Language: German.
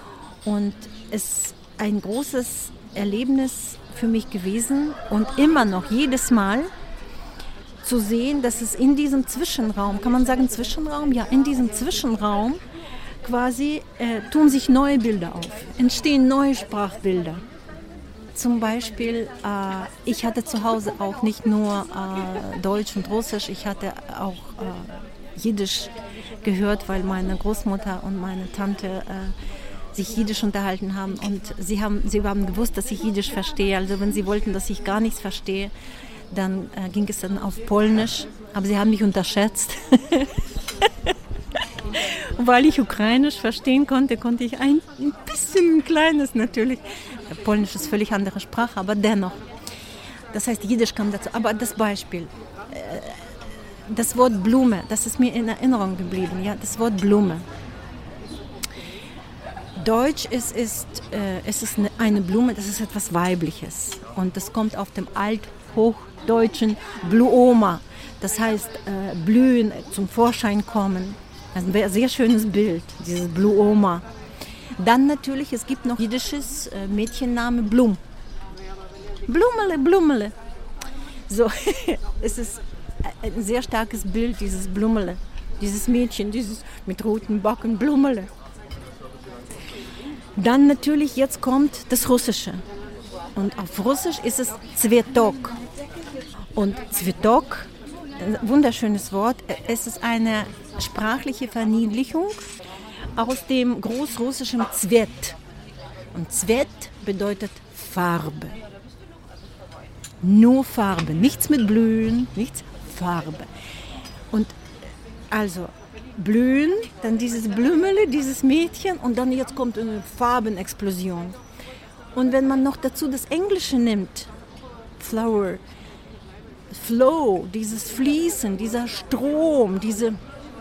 Und es ist ein großes Erlebnis für mich gewesen und immer noch jedes Mal zu sehen, dass es in diesem Zwischenraum, kann man sagen Zwischenraum? Ja, in diesem Zwischenraum quasi äh, tun sich neue Bilder auf, entstehen neue Sprachbilder. Zum Beispiel, äh, ich hatte zu Hause auch nicht nur äh, Deutsch und Russisch, ich hatte auch äh, Jiddisch gehört, weil meine Großmutter und meine Tante äh, sich Jiddisch unterhalten haben und sie haben, sie haben gewusst, dass ich Jiddisch verstehe. Also wenn sie wollten, dass ich gar nichts verstehe, dann äh, ging es dann auf Polnisch. Aber sie haben mich unterschätzt. Weil ich Ukrainisch verstehen konnte, konnte ich ein bisschen ein kleines natürlich. Polnisch ist völlig andere Sprache, aber dennoch. Das heißt, Jiddisch kam dazu. Aber das Beispiel, äh, das Wort Blume, das ist mir in Erinnerung geblieben. Ja, das Wort Blume. Deutsch ist, ist, äh, es ist eine Blume, das ist etwas Weibliches. Und das kommt auf dem althochdeutschen Bluoma. Das heißt, äh, blühen, zum Vorschein kommen. Das ist ein sehr schönes Bild, dieses Bluoma. Dann natürlich, es gibt noch jiddisches äh, Mädchenname Blum. Blumele, Blumele. So, es ist ein sehr starkes Bild, dieses Blumele. Dieses Mädchen, dieses mit roten Backen, Blumele. Dann natürlich, jetzt kommt das Russische. Und auf Russisch ist es Zvetok. Und Zvetok, ein wunderschönes Wort, es ist eine sprachliche Verniedlichung aus dem großrussischen Zvet. Und Zvet bedeutet Farbe. Nur Farbe, nichts mit Blühen, nichts Farbe. Und also blühen, dann dieses Blümele, dieses Mädchen und dann jetzt kommt eine Farbenexplosion. Und wenn man noch dazu das Englische nimmt, Flower, Flow, dieses Fließen, dieser Strom, diese